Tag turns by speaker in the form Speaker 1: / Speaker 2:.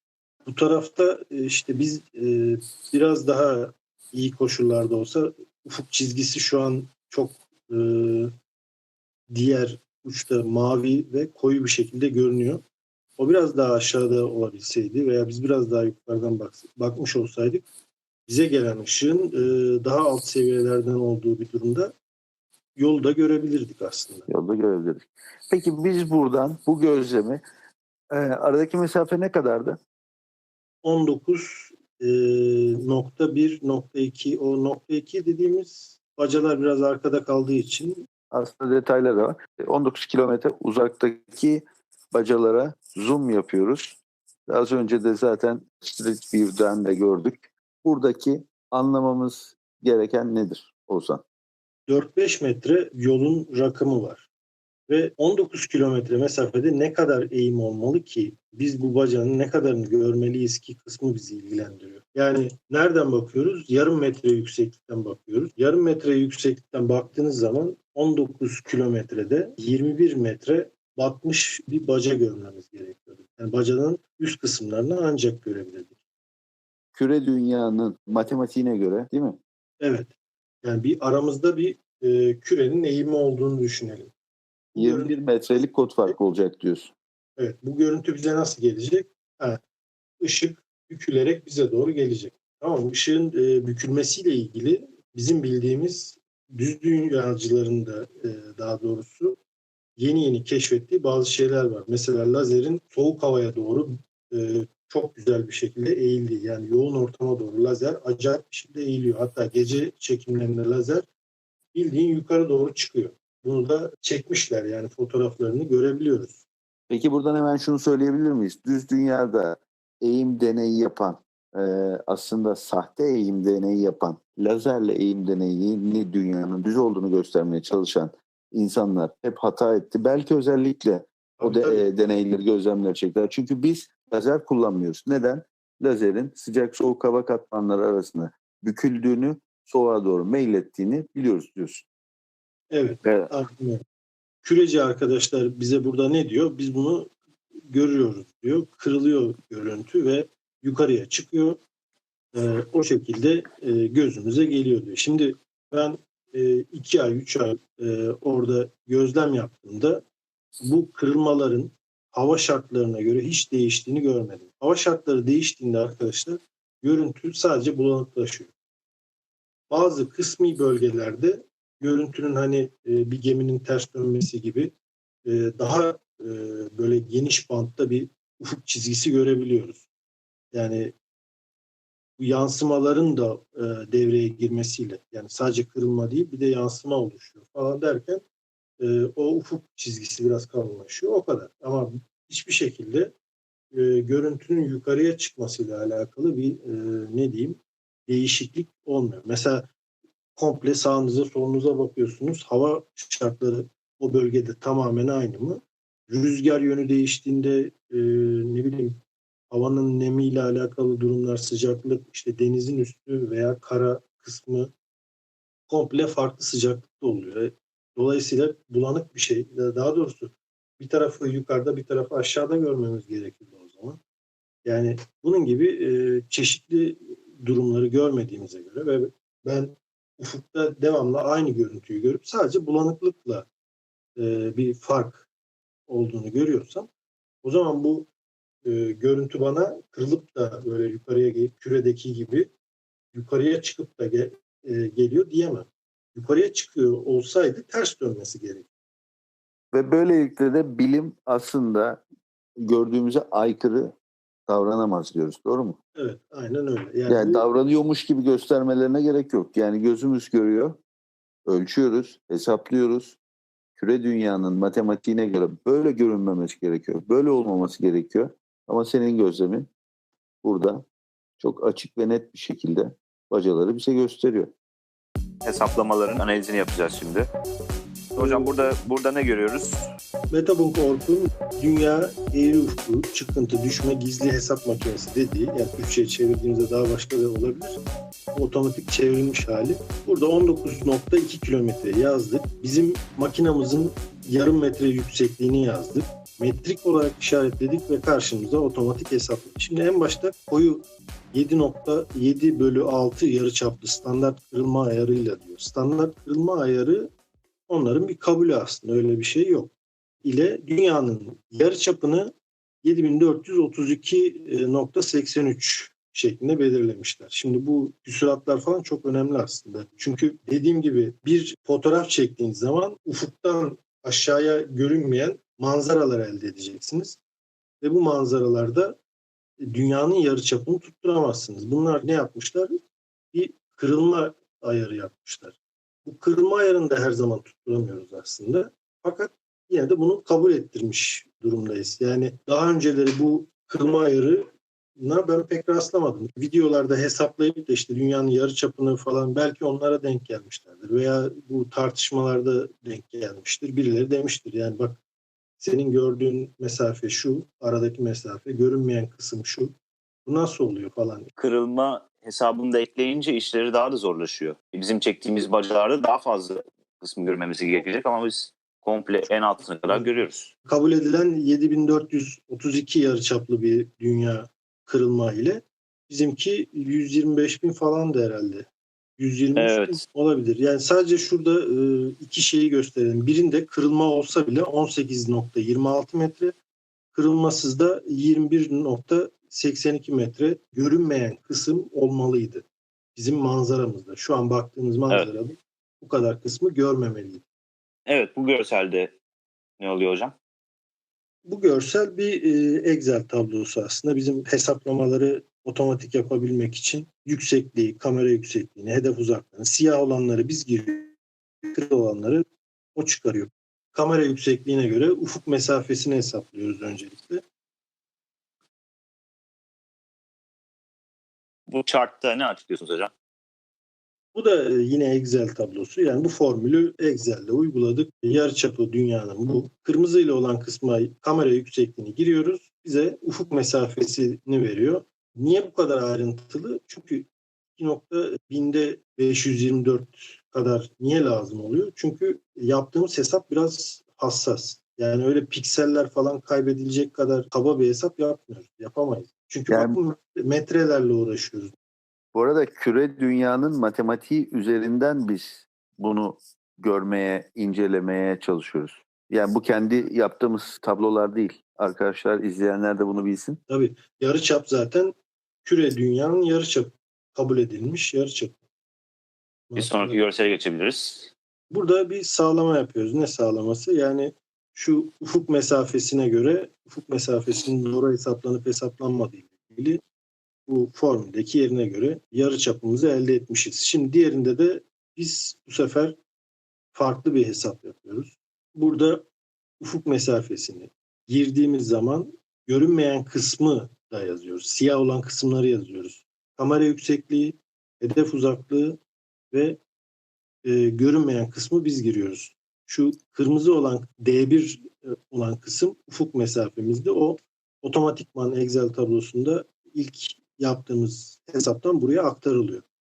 Speaker 1: Bu tarafta e, işte biz e, biraz daha iyi koşullarda olsa ufuk çizgisi şu an çok e, diğer uçta mavi ve koyu bir şekilde görünüyor. O biraz daha aşağıda olabilseydi veya biz biraz daha yukarıdan bak, bakmış olsaydık bize gelen ışığın daha alt seviyelerden olduğu bir durumda yolu da görebilirdik aslında.
Speaker 2: Yolda görebiliriz. Peki biz buradan bu gözlemi e, aradaki mesafe ne kadardı?
Speaker 1: 19 e, nokta 1 nokta 2 o nokta 2 dediğimiz bacalar biraz arkada kaldığı için
Speaker 2: Aslında detayları da var. E, 19 kilometre uzaktaki bacalara zoom yapıyoruz. Az önce de zaten Street View'den de gördük. Buradaki anlamamız gereken nedir Oğuzhan?
Speaker 1: 4-5 metre yolun rakımı var. Ve 19 kilometre mesafede ne kadar eğim olmalı ki biz bu bacanın ne kadarını görmeliyiz ki kısmı bizi ilgilendiriyor. Yani nereden bakıyoruz? Yarım metre yükseklikten bakıyoruz. Yarım metre yükseklikten baktığınız zaman 19 kilometrede 21 metre batmış bir baca görmemiz gerekiyor. Yani bacanın üst kısımlarını ancak görebilirdik.
Speaker 2: Küre dünyanın matematiğine göre değil mi?
Speaker 1: Evet. Yani bir aramızda bir e, kürenin eğimi olduğunu düşünelim. Bu
Speaker 2: 21 metrelik kod farkı olacak diyorsun.
Speaker 1: Evet, bu görüntü bize nasıl gelecek? Ha, ışık bükülerek bize doğru gelecek. Tamam, ışığın e, bükülmesiyle ilgili bizim bildiğimiz düz dünyacıların da e, daha doğrusu yeni yeni keşfettiği bazı şeyler var. Mesela lazerin soğuk havaya doğru e, çok güzel bir şekilde eğildiği yani yoğun ortama doğru lazer acayip bir şekilde eğiliyor. Hatta gece çekimlerinde lazer bildiğin yukarı doğru çıkıyor. Bunu da çekmişler yani fotoğraflarını görebiliyoruz.
Speaker 2: Peki buradan hemen şunu söyleyebilir miyiz? Düz dünyada eğim deneyi yapan, e, aslında sahte eğim deneyi yapan, lazerle eğim deneyini dünyanın düz olduğunu göstermeye çalışan insanlar hep hata etti. Belki özellikle o de, e, deneyleri gözlemler çektiler. Çünkü biz lazer kullanmıyoruz. Neden? Lazerin sıcak soğuk hava katmanları arasında büküldüğünü, soğuğa doğru meylettiğini biliyoruz diyorsun.
Speaker 1: Evet.
Speaker 2: Evet.
Speaker 1: Aynen. Küreci arkadaşlar bize burada ne diyor? Biz bunu görüyoruz diyor. Kırılıyor görüntü ve yukarıya çıkıyor. Ee, o şekilde e, gözümüze geliyor diyor. Şimdi ben e, iki ay, üç ay e, orada gözlem yaptığımda bu kırılmaların hava şartlarına göre hiç değiştiğini görmedim. Hava şartları değiştiğinde arkadaşlar görüntü sadece bulanıklaşıyor. Bazı kısmi bölgelerde görüntünün hani e, bir geminin ters dönmesi gibi e, daha e, böyle geniş bantta bir ufuk çizgisi görebiliyoruz. Yani bu yansımaların da e, devreye girmesiyle yani sadece kırılma değil bir de yansıma oluşuyor falan derken e, o ufuk çizgisi biraz kalınlaşıyor o kadar. Ama hiçbir şekilde e, görüntünün yukarıya çıkmasıyla alakalı bir e, ne diyeyim değişiklik olmuyor. Mesela komple sağınıza solunuza bakıyorsunuz. Hava şartları o bölgede tamamen aynı mı? Rüzgar yönü değiştiğinde e, ne bileyim havanın nemiyle alakalı durumlar, sıcaklık, işte denizin üstü veya kara kısmı komple farklı sıcaklıkta oluyor. E, Dolayısıyla bulanık bir şey. Daha doğrusu bir tarafı yukarıda bir tarafı aşağıda görmemiz gerekirdi o zaman. Yani bunun gibi e, çeşitli durumları görmediğimize göre ve ben ufukta devamlı aynı görüntüyü görüp sadece bulanıklıkla e, bir fark olduğunu görüyorsam o zaman bu e, görüntü bana kırılıp da böyle yukarıya gelip küredeki gibi yukarıya çıkıp da ge- e, geliyor diyemem. Yukarıya çıkıyor olsaydı ters dönmesi gerekir.
Speaker 2: Ve böylelikle de bilim aslında gördüğümüze aykırı davranamaz diyoruz. Doğru mu?
Speaker 1: Evet, aynen öyle. Yani,
Speaker 2: Yani davranıyormuş gibi göstermelerine gerek yok. Yani gözümüz görüyor, ölçüyoruz, hesaplıyoruz. Küre dünyanın matematiğine göre böyle görünmemesi gerekiyor. Böyle olmaması gerekiyor. Ama senin gözlemin burada çok açık ve net bir şekilde bacaları bize gösteriyor.
Speaker 3: Hesaplamaların analizini yapacağız şimdi. Hocam burada burada ne görüyoruz?
Speaker 1: Metabunk Ork'un dünya eğri ufku, çıkıntı, düşme, gizli hesap makinesi dediği, yani Türkçe'ye çevirdiğimizde daha başka da olabilir. Otomatik çevrilmiş hali. Burada 19.2 kilometre yazdık. Bizim makinamızın yarım metre yüksekliğini yazdık. Metrik olarak işaretledik ve karşımıza otomatik hesapladık. Şimdi en başta koyu 7.7 bölü 6 yarıçaplı standart kırılma ayarıyla diyor. Standart kırılma ayarı onların bir kabulü aslında öyle bir şey yok. ile dünyanın yarıçapını 7432.83 şeklinde belirlemişler. Şimdi bu küsuratlar falan çok önemli aslında. Çünkü dediğim gibi bir fotoğraf çektiğiniz zaman ufuktan aşağıya görünmeyen manzaralar elde edeceksiniz. Ve bu manzaralarda dünyanın yarıçapını tutturamazsınız. Bunlar ne yapmışlar? Bir kırılma ayarı yapmışlar. Bu kırılma ayarını da her zaman tutturamıyoruz aslında. Fakat yine de bunu kabul ettirmiş durumdayız. Yani daha önceleri bu kırılma ayarına ben pek rastlamadım. Videolarda hesaplayıp da işte dünyanın yarıçapını falan belki onlara denk gelmişlerdir. Veya bu tartışmalarda denk gelmiştir. Birileri demiştir yani bak senin gördüğün mesafe şu, aradaki mesafe, görünmeyen kısım şu. Bu nasıl oluyor falan.
Speaker 3: Kırılma hesabını da ekleyince işleri daha da zorlaşıyor. Bizim çektiğimiz bacalarda daha fazla kısmı görmemiz gerekecek ama biz komple en altına kadar görüyoruz.
Speaker 1: kabul edilen 7432 yarıçaplı bir dünya kırılma ile bizimki 125 bin falan da herhalde. 123 bin
Speaker 3: Evet.
Speaker 1: olabilir. Yani sadece şurada e, iki şeyi gösterelim. Birinde kırılma olsa bile 18.26 metre, kırılmasız da 21.82 metre görünmeyen kısım olmalıydı. Bizim manzaramızda. Şu an baktığımız manzarada bu kadar kısmı görmemeliydi.
Speaker 3: Evet bu görselde ne oluyor hocam?
Speaker 1: Bu görsel bir e, Excel tablosu aslında. Bizim hesaplamaları otomatik yapabilmek için yüksekliği, kamera yüksekliğini, hedef uzaklığını, siyah olanları biz giriyoruz, kırı olanları o çıkarıyor. Kamera yüksekliğine göre ufuk mesafesini hesaplıyoruz öncelikle.
Speaker 3: Bu chartta ne açıklıyorsunuz hocam?
Speaker 1: Bu da e, yine Excel tablosu. Yani bu formülü Excel'de uyguladık. Yarıçapı dünyanın bu. Kırmızıyla olan kısma kamera yüksekliğini giriyoruz. Bize ufuk mesafesini veriyor. Niye bu kadar ayrıntılı? Çünkü 2 nokta binde 524 kadar niye lazım oluyor? Çünkü yaptığımız hesap biraz hassas. Yani öyle pikseller falan kaybedilecek kadar kaba bir hesap yapmıyoruz. Yapamayız. Çünkü
Speaker 2: Yani-
Speaker 1: bakın metrelerle uğraşıyoruz.
Speaker 2: Bu arada küre dünyanın matematiği üzerinden biz bunu görmeye, incelemeye çalışıyoruz. Yani bu kendi yaptığımız tablolar değil. Arkadaşlar, izleyenler de bunu bilsin.
Speaker 1: Tabii yarıçap zaten küre dünyanın yarıçap kabul edilmiş yarıçap.
Speaker 3: Bir sonraki görsele geçebiliriz.
Speaker 1: Burada bir sağlama yapıyoruz. Ne sağlaması? Yani şu ufuk mesafesine göre ufuk mesafesinin doğru hesaplanıp hesaplanmadığı ile ilgili bu formüldeki yerine göre yarı çapımızı elde etmişiz. Şimdi diğerinde de biz bu sefer farklı bir hesap yapıyoruz. Burada ufuk mesafesini girdiğimiz zaman görünmeyen kısmı da yazıyoruz. Siyah olan kısımları yazıyoruz. Kamera yüksekliği, hedef uzaklığı ve e, görünmeyen kısmı biz giriyoruz. Şu kırmızı olan D1 e, olan kısım ufuk mesafemizde. O otomatikman Excel tablosunda ilk yaptığımız hesaptan buraya aktarılıyor.